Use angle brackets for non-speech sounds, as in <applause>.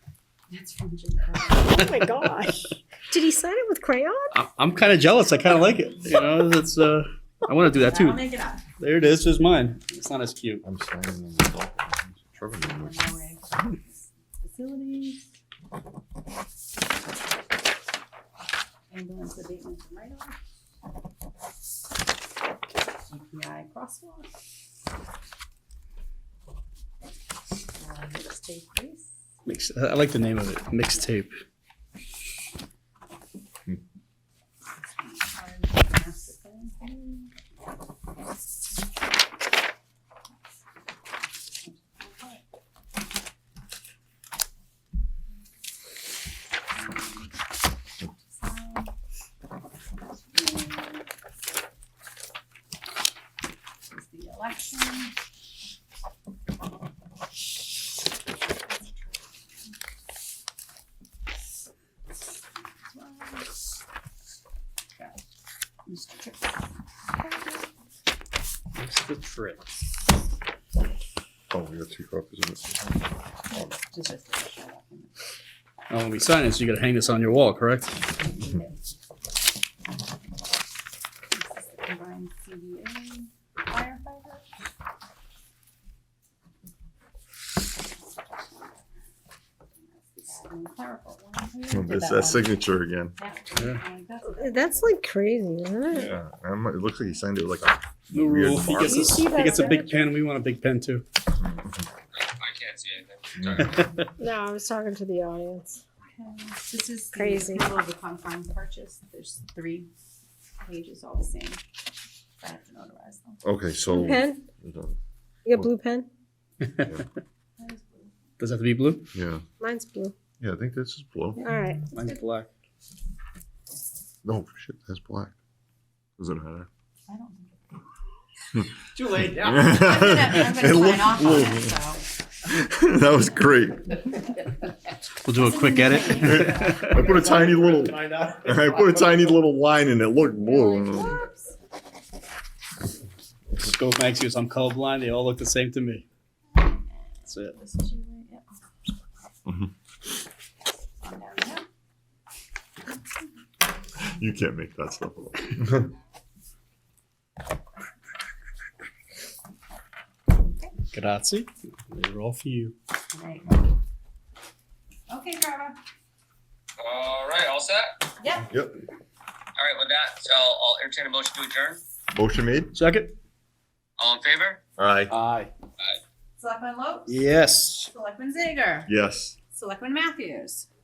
That's from Jim Carrey. Oh my gosh. Did he sign it with crayon? I- I'm kind of jealous. I kind of like it. You know, that's uh, I want to do that I'll too. make it up. There it is. There's mine. It's not as cute. I'm signing them with all kinds of trouble numbers. Facilities. Ambulance abatement and write-off. GPI crosswalk. Uh, let's take this. Mix. I like the name of it. Mixtape. This one. This is The election. Mr. Tripp. Mr. Fritz. Oh, we got two copies of this. Just this official Now, Oh, when we sign this, you got to hang this on your wall, correct? document. This is the combined CDA firefighter. That's the admin clerical one. It's that signature again. That one, like, that's the That's like crazy, isn't it? Yeah, I might- it looks like he signed it with like. a- No Weird rule. He gets, You a, see he that gets a big signature? pen. We want a big pen too. I can't see anything. No, I was talking to the audience. pen. This is Crazy. the approval of the confirmed purchase. There's three pages all the same. I have to notarize them. Okay, so. Blue pen? You got blue pen? That is blue. Does it have to be blue? Yeah, Mine's blue. yeah, I think this is blue. All right. Mine's black. No, shit, that's black. Doesn't matter. I don't think. Too late. <laughs> I'm gonna, I'm It gonna sign looked off on it, blue. so. <laughs> That was great. We'll do a quick <laughs> edit. I put a tiny little, I know. I put a tiny little line in it, looked You're blue. like, "Whoops." Scope Max here, so I'm colorblind. They all look the same to me. That's it. This is your way, yep. Mhm. On down there. You can't make that stuff up. <laughs> Grazie. They're all for you. There you go. Okay, Trevor. All right, all set. Yep. Yep, All right, with that, so I'll entertain a motion to adjourn. motion made? Second. All in favor? Aye. Aye. Selectman Lopes. Yes. Selectman Zager. Yes. Selectman Matthews.